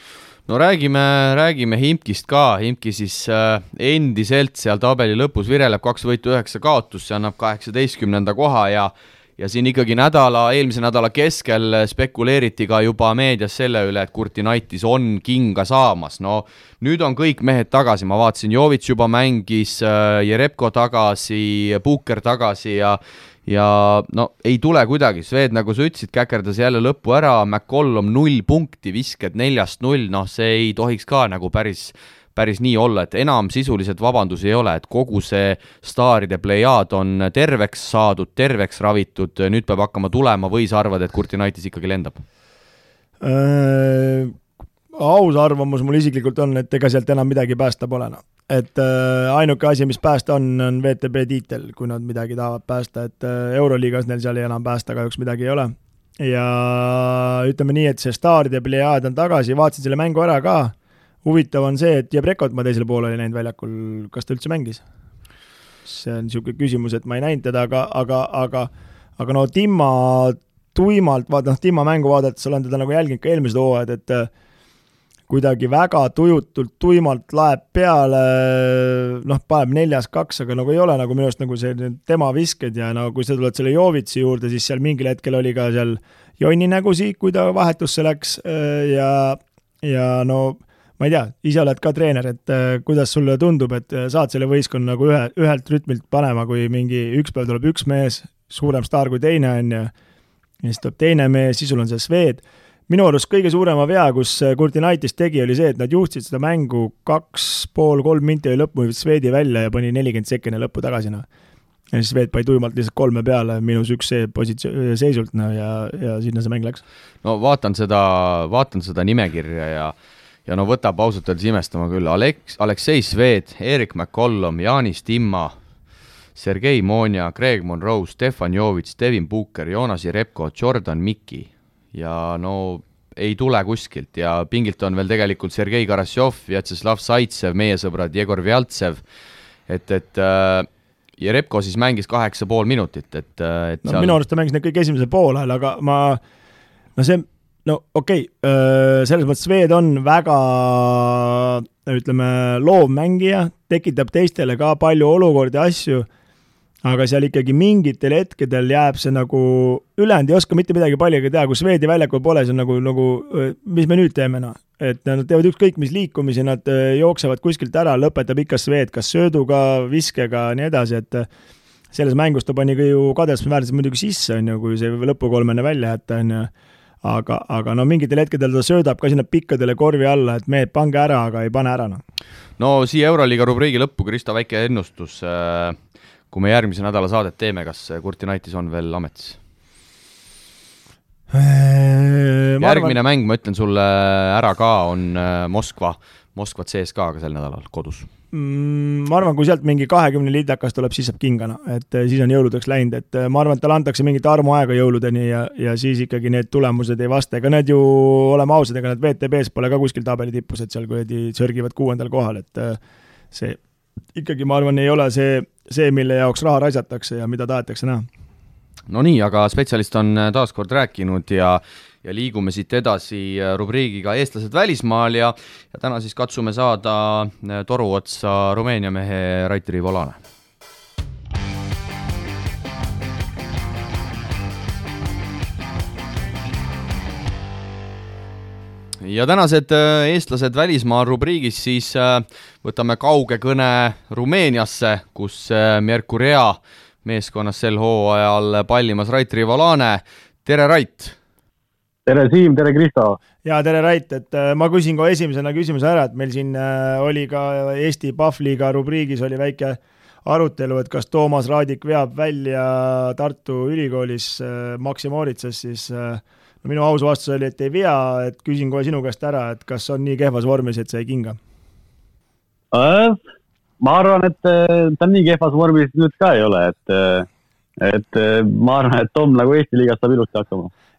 No räägime, räägime Himkist ka, Himki siis äh, endiselt seal tabeli lõpus vireleb kaks võitu, üheksa kaotust, see annab kaheksateistkümnenda koha ja ja siin ikkagi nädala, eelmise nädala keskel spekuleeriti ka juba meedias selle üle, et Kurtinaitis on kinga saamas, no nüüd on kõik mehed tagasi, ma vaatasin, Jovitš juba mängis, äh, Jerepko tagasi, Puhker tagasi ja ja no ei tule kuidagi, Swed, nagu sa ütlesid, käkerdas jälle lõppu ära, McCollum null punkti, visked neljast null, noh, see ei tohiks ka nagu päris päris nii olla, et enam sisuliselt vabandusi ei ole, et kogu see staaride plejaad on terveks saadud, terveks ravitud, nüüd peab hakkama tulema või sa arvad, et Kurtinaitis ikkagi lendab äh,? aus arvamus mul isiklikult on, et ega sealt enam midagi päästa pole, noh. et äh, ainuke asi, mis päästa on, on WTB tiitel, kui nad midagi tahavad päästa, et äh, Euroliigas neil seal enam päästa kahjuks midagi ei ole. ja ütleme nii, et see staaride plejaad on tagasi, vaatasin selle mängu ära ka huvitav on see, et Jebrekot ma teisel poolel ei näinud väljakul, kas ta üldse mängis? see on niisugune küsimus, et ma ei näinud teda, aga, aga, aga aga no Timma tuimalt, vaata noh, Timma mängu vaadates olen teda nagu jälginud ka eelmised hooajad, et äh, kuidagi väga tujutult, tuimalt laeb peale, noh, paneb neljas kaks, aga nagu ei ole nagu minu arust nagu see tema visked ja no kui sa tuled selle Jovitsi juurde, siis seal mingil hetkel oli ka seal jonni nägusid, kui ta vahetusse läks äh, ja, ja no ma ei tea, ise oled ka treener, et äh, kuidas sulle tundub, et äh, saad selle võistkonna nagu ühe, ühelt rütmilt panema, kui mingi üks päev tuleb üks mees, suurem staar kui teine, on ju, ja siis tuleb teine mees, siis sul on see Swed, minu arust kõige suurema vea, kus äh, Kurtinaitis tegi, oli see, et nad juhtisid seda mängu kaks pool, kolm minti lõppu, Swedi välja ja pani nelikümmend enne lõppu tagasi, noh. ja siis Swed pani tuimalt lihtsalt kolme peale, miinus üks see positsioon, seisult, no ja, ja sinna see mäng läks. no vaatan seda, vaatan seda nimekirja ja ja no võtab ausalt öeldes imestama küll, Aleks-, Aleksei Sved, Erik McCollum, Jaanis Timma, Sergei Monja, Greg Monroe, Stefan Jovits, Devin Booker, Joonas Jerepko, Jordan Mikki ja no ei tule kuskilt. Ja pingilt on veel tegelikult Sergei Karassjov, Vjatšeslav Saitsev, meie sõbrad Jegor Vjaltsev, et, et äh, Jerepko siis mängis kaheksa pool minutit, et, äh, et no seal... minu arust ta mängis need kõik esimesel poolajal, aga ma, no see no okei okay,, selles mõttes Swed on väga ütleme, loov mängija, tekitab teistele ka palju olukordi, asju, aga seal ikkagi mingitel hetkedel jääb see nagu, ülejäänud ei oska mitte midagi palliga teha, kui Swedi väljakul pole, see on nagu, nagu mis me nüüd teeme noh. et nad teevad ükskõik mis liikumisi, nad jooksevad kuskilt ära, lõpetab ikka Swed kas sööduga, viskega, nii edasi, et selles mängus ta pani ka ju kadestusväärselt muidugi sisse, on ju, kui see lõpukolmene välja jätta, on ju aga, aga no mingitel hetkedel ta söödab ka sinna pikkadele korvi alla, et mehed, pange ära, aga ei pane ära, noh. no siia Euroliiga rubriigi lõppu, Kristo, väike ennustus. Äh, kui me järgmise nädala saadet teeme, kas Kurtinaitis on veel ametis? Äh, järgmine arvan... mäng, ma ütlen sulle ära ka, on äh, Moskva, Moskva CSKA-ga sel nädalal kodus ma arvan, kui sealt mingi kahekümne liitakas tuleb, siis saab kingana, et eh, siis on jõuludeks läinud, et eh, ma arvan, et talle antakse mingit armuaega jõuludeni ja, ja siis ikkagi need tulemused ei vasta, ega need ju, oleme ausad, ega need WTB-s pole ka kuskil tabeli tipus, et seal kuradi sörgivad kuuendal kohal, et eh, see ikkagi, ma arvan, ei ole see, see, mille jaoks raha raisatakse ja mida tahetakse näha. no nii, aga spetsialist on taas kord rääkinud ja ja liigume siit edasi äh, rubriigiga eestlased välismaal ja, ja täna siis katsume saada äh, toru otsa Rumeenia mehe Raiti Volane ja tänased äh, eestlased välismaal rubriigis siis võtame kauge kõne Rumeeniasse, kus Mercurea meeskonnas sel hooajal pallimas Rait Rivolane. tere, Rait! Tere, Siim, tere, Kristo! jaa, tere, Rait, et äh, ma küsin kohe esimesena küsimuse ära, et meil siin äh, oli ka Eesti Pahvliga rubriigis oli väike arutelu, et kas Toomas Raadik veab välja Tartu Ülikoolis äh, Maxi Mauritsas, siis no minu aus vastus oli, et ei vea, et küsin kohe sinu käest ära, et kas on nii kehvas vormis, et sai kinga äh,? ma arvan, et ta nii kehvas vormis nüüd ka ei ole, et, et ma arvan, et Tom nagu Eesti liigas saab ilusti hakkama